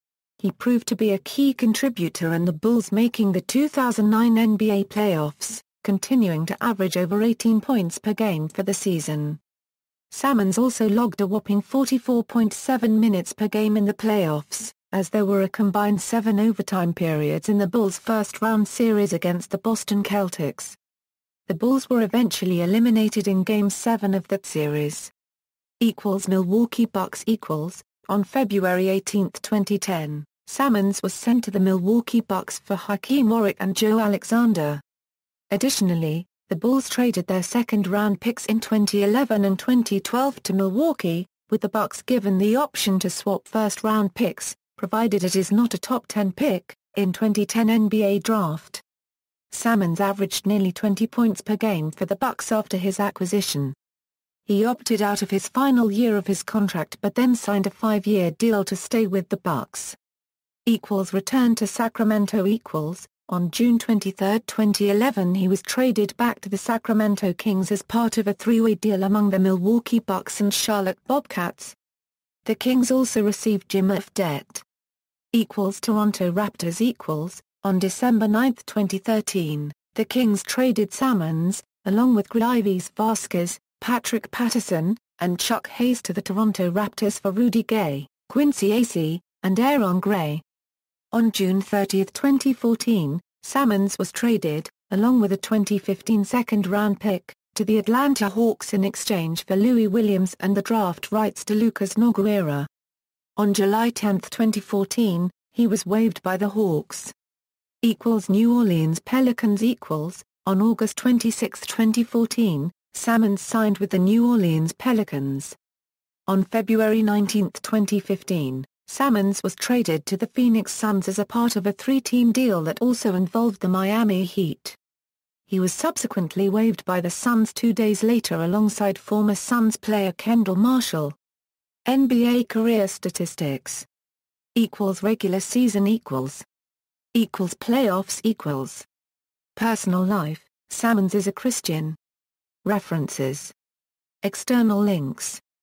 He proved to be a key contributor in the Bulls making the 2009 NBA playoffs, continuing to average over 18 points per game for the season. Salmons also logged a whopping 44.7 minutes per game in the playoffs, as there were a combined seven overtime periods in the Bulls' first-round series against the Boston Celtics. The Bulls were eventually eliminated in Game 7 of that series. Equals Milwaukee Bucks equals, on February 18, 2010, Salmons was sent to the Milwaukee Bucks for Hakim Warrick and Joe Alexander. Additionally, the Bulls traded their second-round picks in 2011 and 2012 to Milwaukee, with the Bucks given the option to swap first-round picks, provided it is not a top 10 pick, in 2010 NBA Draft. Salmons averaged nearly 20 points per game for the Bucks after his acquisition. He opted out of his final year of his contract but then signed a five-year deal to stay with the Bucks. Equals return to Sacramento equals, on June 23, 2011 he was traded back to the Sacramento Kings as part of a three-way deal among the Milwaukee Bucks and Charlotte Bobcats. The Kings also received Jimmer Fredette. Equals Toronto Raptors equals, on December 9, 2013, the Kings traded Salmons, along with Greivis Vasquez, Patrick Patterson, and Chuck Hayes to the Toronto Raptors for Rudy Gay, Quincy Acy, and Aaron Gray. On June 30, 2014, Salmons was traded, along with a 2015 second-round pick, to the Atlanta Hawks in exchange for Louis Williams and the draft rights to Lucas Nogueira. On July 10, 2014, he was waived by the Hawks. Equals New Orleans Pelicans equals, on August 26, 2014, Salmons signed with the New Orleans Pelicans. On February 19, 2015, Salmons was traded to the Phoenix Suns as a part of a three-team deal that also involved the Miami Heat. He was subsequently waived by the Suns two days later alongside former Suns player Kendall Marshall. NBA career statistics equals regular season equals equals playoffs equals personal life Salmons is a Christian references external links